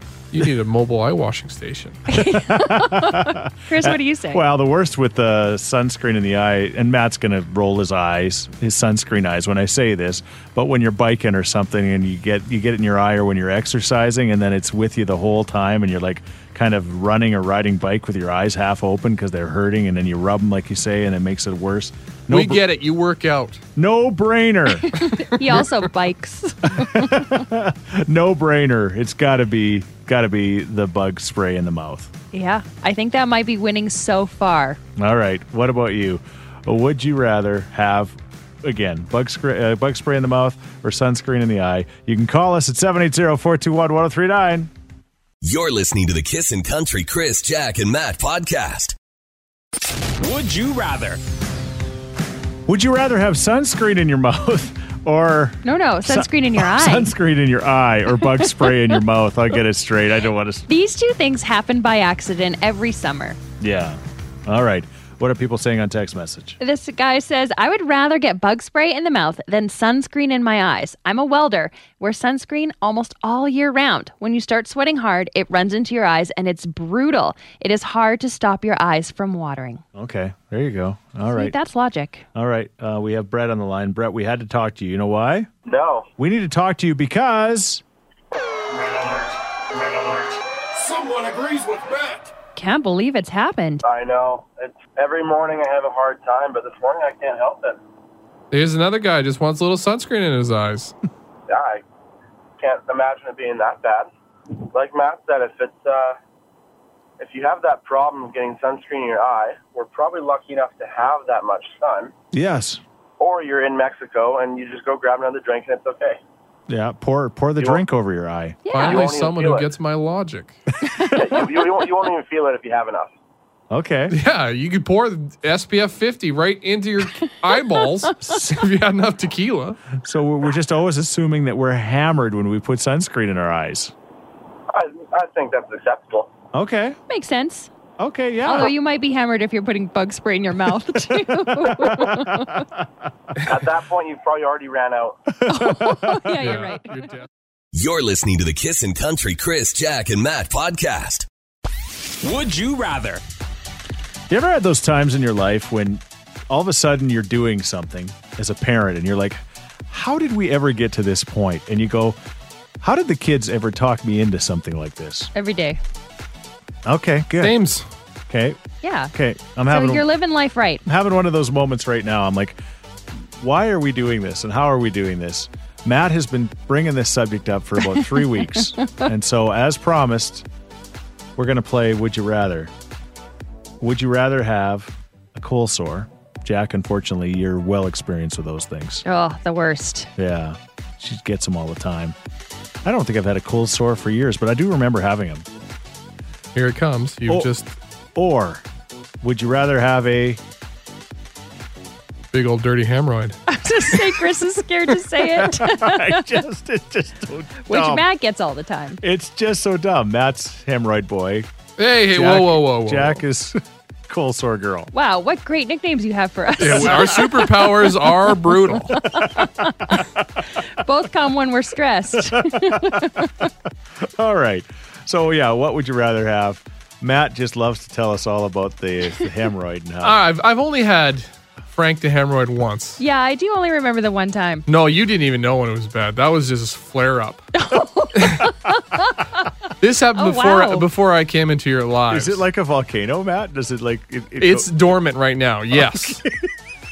You need a mobile eye washing station. Chris, what do you say? Uh, Well, the worst with the sunscreen in the eye, and Matt's going to roll his eyes, his sunscreen eyes, when I say this. But when you're biking or something, and you get you get it in your eye, or when you're exercising, and then it's with you the whole time, and you're like kind of running or riding bike with your eyes half open because they're hurting, and then you rub them like you say, and it makes it worse. No, we get it. You work out. no brainer, he also bikes. no brainer. It's got to be got to be the bug spray in the mouth. yeah, I think that might be winning so far. All right. What about you? Would you rather have, again, bug, scra- uh, bug spray in the mouth or sunscreen in the eye? You can call us at 780 421 1039. You're listening to the Kissin' Country Chris, Jack, and Matt podcast. Would you rather? Would you rather have sunscreen in your mouth or. No, no, sunscreen in your eye. Sunscreen in your eye or bug spray in your mouth. I'll get it straight. I don't want to. These two things happen by accident every summer. Yeah. All right. What are people saying on text message? This guy says, I would rather get bug spray in the mouth than sunscreen in my eyes. I'm a welder. Wear sunscreen almost all year round. When you start sweating hard, it runs into your eyes and it's brutal. It is hard to stop your eyes from watering. Okay. There you go. All See, right. That's logic. All right. Uh, we have Brett on the line. Brett, we had to talk to you. You know why? No. We need to talk to you because. Someone agrees with Matt. Can't believe it's happened. I know. It's every morning I have a hard time, but this morning I can't help it. There's another guy just wants a little sunscreen in his eyes. Yeah, I can't imagine it being that bad. Like Matt said, if it's uh, if you have that problem of getting sunscreen in your eye, we're probably lucky enough to have that much sun. Yes. Or you're in Mexico and you just go grab another drink and it's okay. Yeah, pour pour the You drink over your eye. Yeah. Finally, won't even someone feel who it. gets my logic. you, you, you, won't, you won't even feel it if you have enough. Okay. yeah, you could pour the SPF 50 right into your eyeballs if you had enough tequila. So we're we're just always assuming that we're hammered when we put sunscreen in our eyes. I, I think that's acceptable. Okay. Makes sense. Okay. Although Yeah. you might be hammered if you're putting bug spray in your mouth, too. At that point, you've probably already ran out. yeah, you're right. You're dead. You're listening to the Kissin' Country Chris, Jack, and Matt podcast. Would you rather? You ever had those times in your life when all of a sudden you're doing something as a parent and you're like, how did we ever get to this point? And you go, how did the kids ever talk me into something like this? Every day. Okay. Good. Names. Okay. Yeah. Okay. I'm So having you're living life right. I'm having one of those moments right now. I'm like, why are we doing this and how are we doing this? Matt has been bringing this subject up for about three weeks. And so, as promised, we're going to play Would You Rather? Would you rather have a cold sore? Jack, unfortunately, you're well experienced with those things. Oh, the worst. Yeah, she gets them all the time. I don't think I've had a cold sore for years, but I do remember having them. Here it comes. You Oh. just or would you rather have a big old dirty hemorrhoid? I was just say Chris is scared to say it. I just, it just don't- Which dumb. Matt gets all the time. It's just so dumb. Matt's hemorrhoid boy. Hey, hey, whoa, whoa, whoa, whoa, Jack is cold sore girl. Wow, what great nicknames you have for us. Yeah, our superpowers are brutal. Both come when we're stressed. All right. So yeah, what would you rather have? Matt just loves to tell us all about the, the hemorrhoid and Ah, how. I've, I've only had Frank the hemorrhoid once. yeah, I do only remember the one time. No, you didn't even know when it was bad. That was just flare up. this happened Oh, before wow. before I came into your lives. Is it like a volcano, Matt? Does it like it, it it's go- dormant right now. Yes.